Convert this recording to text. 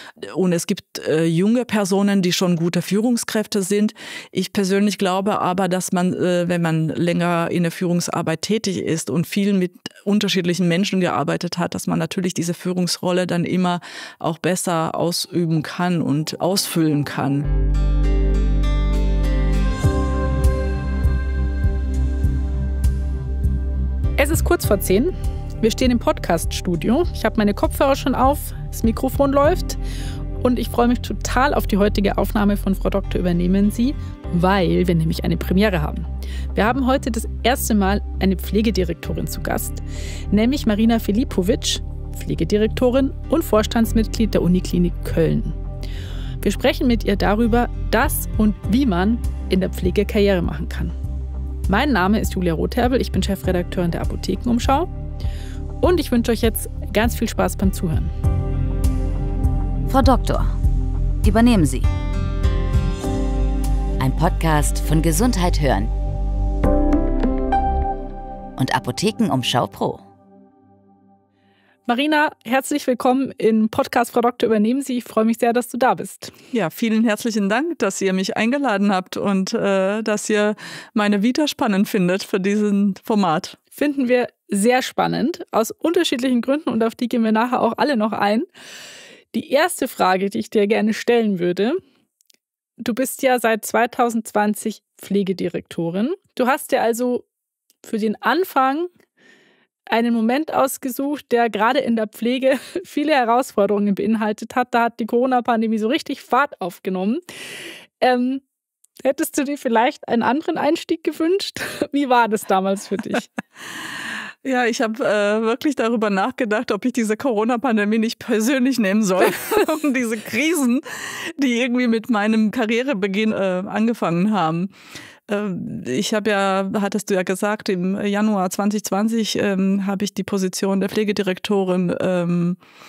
und es gibt äh, junge Personen, die schon gute Führungskräfte sind. Ich persönlich glaube aber, dass man, äh, wenn man länger in der Führungsarbeit tätig ist und viel mit unterschiedlichen Menschen gearbeitet hat, dass man natürlich diese Führungsrolle dann immer auch besser ausüben kann und ausfüllen kann. Es ist kurz vor zehn. Wir stehen im Podcast-Studio. Ich habe meine Kopfhörer schon auf, das Mikrofon läuft und ich freue mich total auf die heutige Aufnahme von Frau Doktor übernehmen Sie, weil wir nämlich eine Premiere haben. Wir haben heute das erste Mal eine Pflegedirektorin zu Gast, nämlich Marina Filipovic, Pflegedirektorin und Vorstandsmitglied der Uniklinik Köln. Wir sprechen mit ihr darüber, dass und wie man in der Pflege Karriere machen kann. Mein Name ist Julia Rotherbel, ich bin Chefredakteurin der Apothekenumschau und ich wünsche euch jetzt ganz viel Spaß beim Zuhören. Frau Doktor, übernehmen Sie. Ein Podcast von Gesundheit hören und Apothekenumschau Pro. Marina, herzlich willkommen im Podcast Frau Doktor übernehmen Sie. Ich freue mich sehr, dass du da bist. Ja, vielen herzlichen Dank, dass ihr mich eingeladen habt und äh, dass ihr meine Vita spannend findet für diesen Format. Finden wir sehr spannend, aus unterschiedlichen Gründen und auf die gehen wir nachher auch alle noch ein. Die erste Frage, die ich dir gerne stellen würde, du bist ja seit 2020 Pflegedirektorin. Du hast dir also für den Anfang einen Moment ausgesucht, der gerade in der Pflege viele Herausforderungen beinhaltet hat. Da hat die Corona-Pandemie so richtig Fahrt aufgenommen. Ähm, hättest du dir vielleicht einen anderen Einstieg gewünscht? Wie war das damals für dich? Ja, ich habe äh, wirklich darüber nachgedacht, ob ich diese Corona-Pandemie nicht persönlich nehmen soll. um diese Krisen, die irgendwie mit meinem Karrierebeginn äh, angefangen haben. Äh, ich habe ja, hattest du ja gesagt, im Januar 2020 ähm, habe ich die Position der Pflegedirektorin ähm,